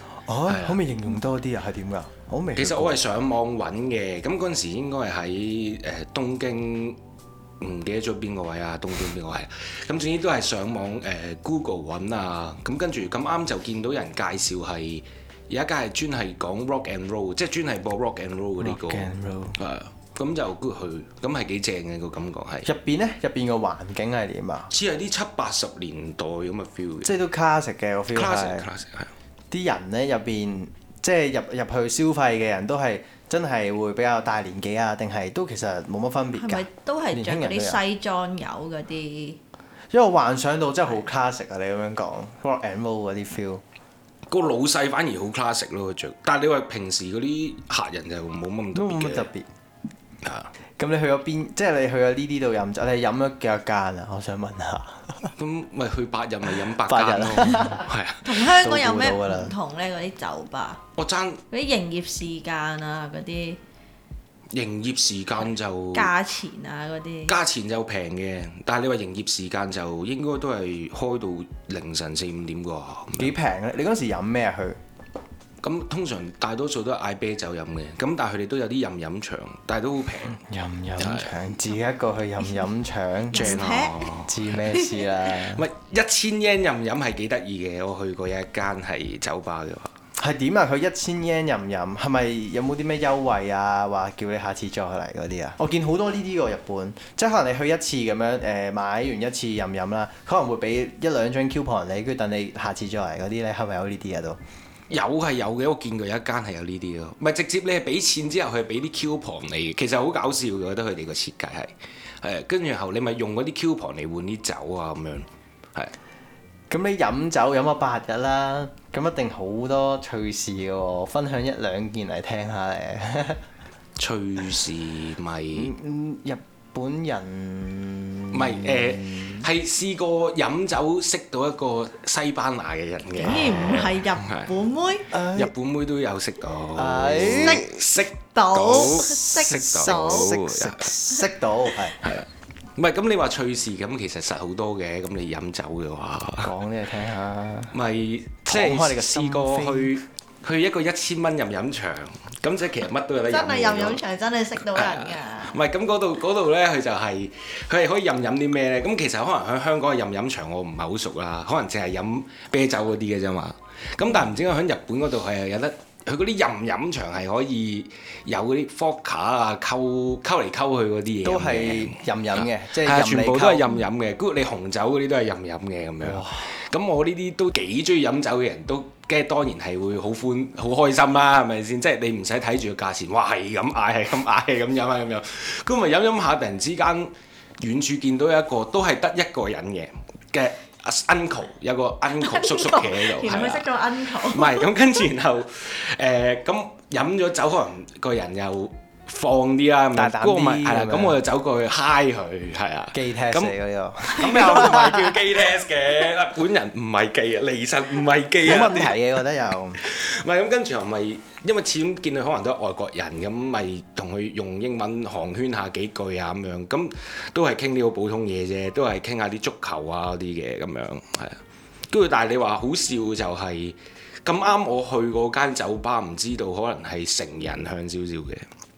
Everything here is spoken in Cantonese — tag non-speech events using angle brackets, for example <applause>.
係哦啊可唔可以形容多啲啊？係點噶？我未去過。其實我係上網揾嘅，咁嗰陣時應該係喺誒東京，唔記得咗邊個位啊，東京邊個位啊，咁總之都係上網誒、呃 Google 揾啊，咁跟住咁啱就見到人介紹係有一間係專係講 rock and roll，即係專係播 rock and roll 嗰啲歌。 Rock and roll 係啊咁就 good 去，咁係幾正嘅個感覺係，入邊咧，入邊個環境係點啊？似係啲七八十年代咁嘅 feel 嘅即係都 classic 嘅，我 feel 係，classic。classic 係。啊啲人咧入邊，即係入入去消費嘅人都係真係會比較大年紀啊，定係都其實冇乜分別係㗎咪。都係着嗰年輕人都啲有西裝友嗰啲？因為我幻想到真係好 classic 啊！你咁樣講 rock and roll 嗰啲 feel，個老細反而好 classic 咯，佢着，但係你話平時嗰啲客人就冇乜咁特都冇別乜特嘅。別。啊咁你去咗邊？即係你去咗呢啲度飲酒，你飲咗幾多間啊？我想問下。咁咪去百日咪飲百百日間咯，係啊！同香港有咩都估到㗎啦唔同咧？嗰啲酒吧，我爭嗰啲營業時間啊，嗰啲營業時間就價錢啊，嗰啲。價錢就平嘅，但係你話營業時間就應該都係開到凌晨四五點啩。幾平咧？你嗰陣時飲咩啊去？咁通常大多數都係嗌啤酒飲嘅，咁但係佢哋都有啲任飲場，但係都好平。飲飲腸，自己一個去飲飲 <laughs> 腸，正啊！知咩事啦？唔係一千 yen 任飲係幾得意嘅，我去過有一間係酒吧嘅話，係點啊？佢一千 yen 飲飲，係咪有冇啲咩優惠啊？話叫你下次再嚟嗰啲啊？我見好多呢啲喎，日本，即係可能你去一次咁樣，誒、買完一次飲飲啦，可能會俾一兩張 coupon 你，跟住等你下次再嚟嗰啲咧，係咪有呢啲啊？都有係有嘅，我見過有一間係有呢啲咯。唔係直接你係俾錢之後，佢係俾啲 coupon 你嘅，其實好搞笑嘅，我覺得佢哋個設計係係跟住後你咪用嗰啲 coupon 嚟換啲酒啊咁樣，係咁你飲酒飲咗八日啦，咁一定好多趣事嘅喎，分享一兩件嚟聽下咧。趣事咪 <laughs> 嗯日本人唔係誒呃係試過飲酒識到一個西班牙嘅人嘅，竟然唔係日本妹，唉日本妹都有識到，唉識到識識到到識識識到係唔係咁，你話趣事咁，其實實好多嘅。咁你飲酒嘅話，講俾你聽下。咪即敞開你係嘅試心過扉去去一個一千蚊任飲場，咁即係其實乜都有得飲嘅。真係任飲場真係識到人係啊㗎。唔係咁嗰度嗰度咧，佢就係佢係可以任飲啲咩咧？咁其實可能喺香港嘅任飲場我唔係好熟啦，可能淨係飲啤酒嗰啲嘅啫嘛。咁但係唔知點解喺日本嗰度係有得佢嗰啲任飲場係可以有嗰啲 f o c a 啊，溝溝嚟溝去嗰啲嘢飲嘅。都係任飲嘅，即係啊係全部都係任任飲嘅，跟住你紅酒嗰啲都係任飲嘅咁樣。咁我呢啲都幾中意飲酒嘅人都，梗係當然係會好歡好開心啦，係咪先？即係你唔使睇住個價錢，哇係咁嗌，係咁嗌，係咁飲啊咁樣。咁咪飲飲下，突然之間遠處見到有一個都係得一個人嘅嘅 uncle 有個 uncle 叔叔嘅喺 <laughs> 度，原來佢係識啦。咗唔 uncle。啊係咁，啊跟住然後誒咁飲咗酒，可能個人又放啲啦，咁樣大膽啲嗰個咪係啦，咁樣咁我就走過去嗨佢，係啊，機 test 咁嚟嘅呢個，咁又唔係叫基 test 嘅，本人唔係基啊，離實唔係基冇啊問，題嘅，我覺得又唔係咁跟住又咪，因為始終見佢可能都係外國人，咁咪同佢用英文寒暄下幾句啊咁樣，咁都係傾呢個普通嘢啫，都係傾下啲足球啊嗰啲嘅咁樣，係啊。跟住但係你話好笑就係咁啱我去嗰間酒吧，唔知道可能係成人向少少嘅。